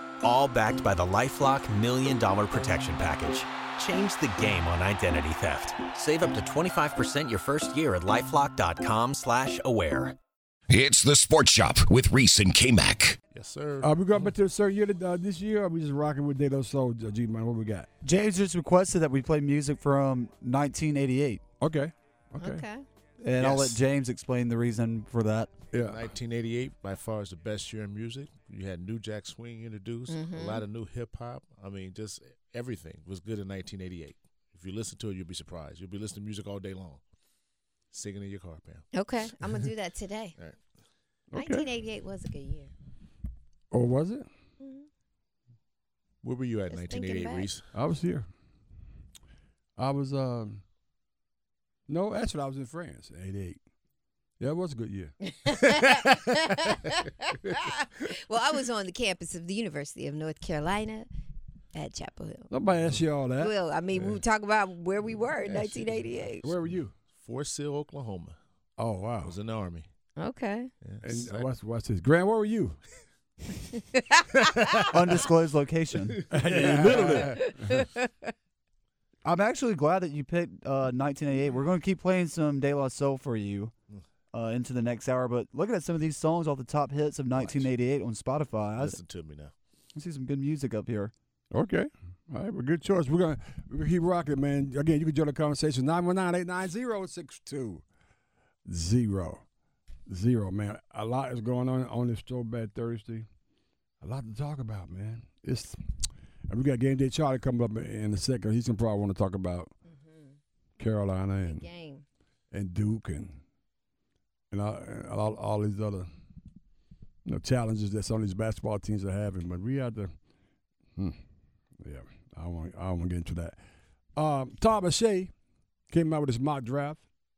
All backed by the LifeLock Million Dollar Protection Package. Change the game on identity theft. Save up to 25% your first year at LifeLock.com slash aware. It's the Sports Shop with Reese and K-Mac. Yes, sir. Uh, we going back to a certain year uh, this year, or we just rocking with De La Soul, uh, G Man? What we got? James just requested that we play music from 1988, Okay. Okay. Okay. and I'll let Yes. James explain the reason for that. Yeah. 1988, by far, is the best year in music. You had New Jack Swing introduced, Mm-hmm. a lot of new hip hop. I mean, just everything was good in 1988. If you listen to it, you'll be surprised. You'll be listening to music all day long, singing in your car, Pam. Okay. I'm gonna do that today. All right. 1988 was a good year. Or Oh, was it? Mm-hmm. Where were you at in Just 1988, thinking back. Reese? I was here. I was um. No, actually, I was in France. Eighty-eight. Yeah, it was a good year. well, I was on the campus of the University of North Carolina at Chapel Hill. Nobody asked you all that. Well, I mean, we were talking about where we were in Yeah, she- 1988. Where were you? Forest Hill, Oklahoma. Oh I wow. was in the Army. Okay. Yeah, And sec- what's what's this? Grant, where were you? Undisclosed location. I'm actually glad that you picked uh, 1988. We're going to keep playing some De La Soul for you uh, into the next hour, but looking at some of these songs off the top hits of 1988 on Spotify, I s- listen to me now. I see some good music up here. Okay. All right, well, good choice. We're gonna we keep rocking, man. Again, you can join the conversation 919-890-6200. Zero, man. A lot is going on on this Throwback Thursday. A lot to talk about, man. It's and we got game day Charlie coming up in- in a second. He's gonna probably want to talk about Carolina and Game. and Duke and and all, and all, all these other you know challenges that some of these basketball teams are having. But we had to, hmm, yeah, I don't want I don't want to get into that. Um, Thomas Shea came out with his mock draft.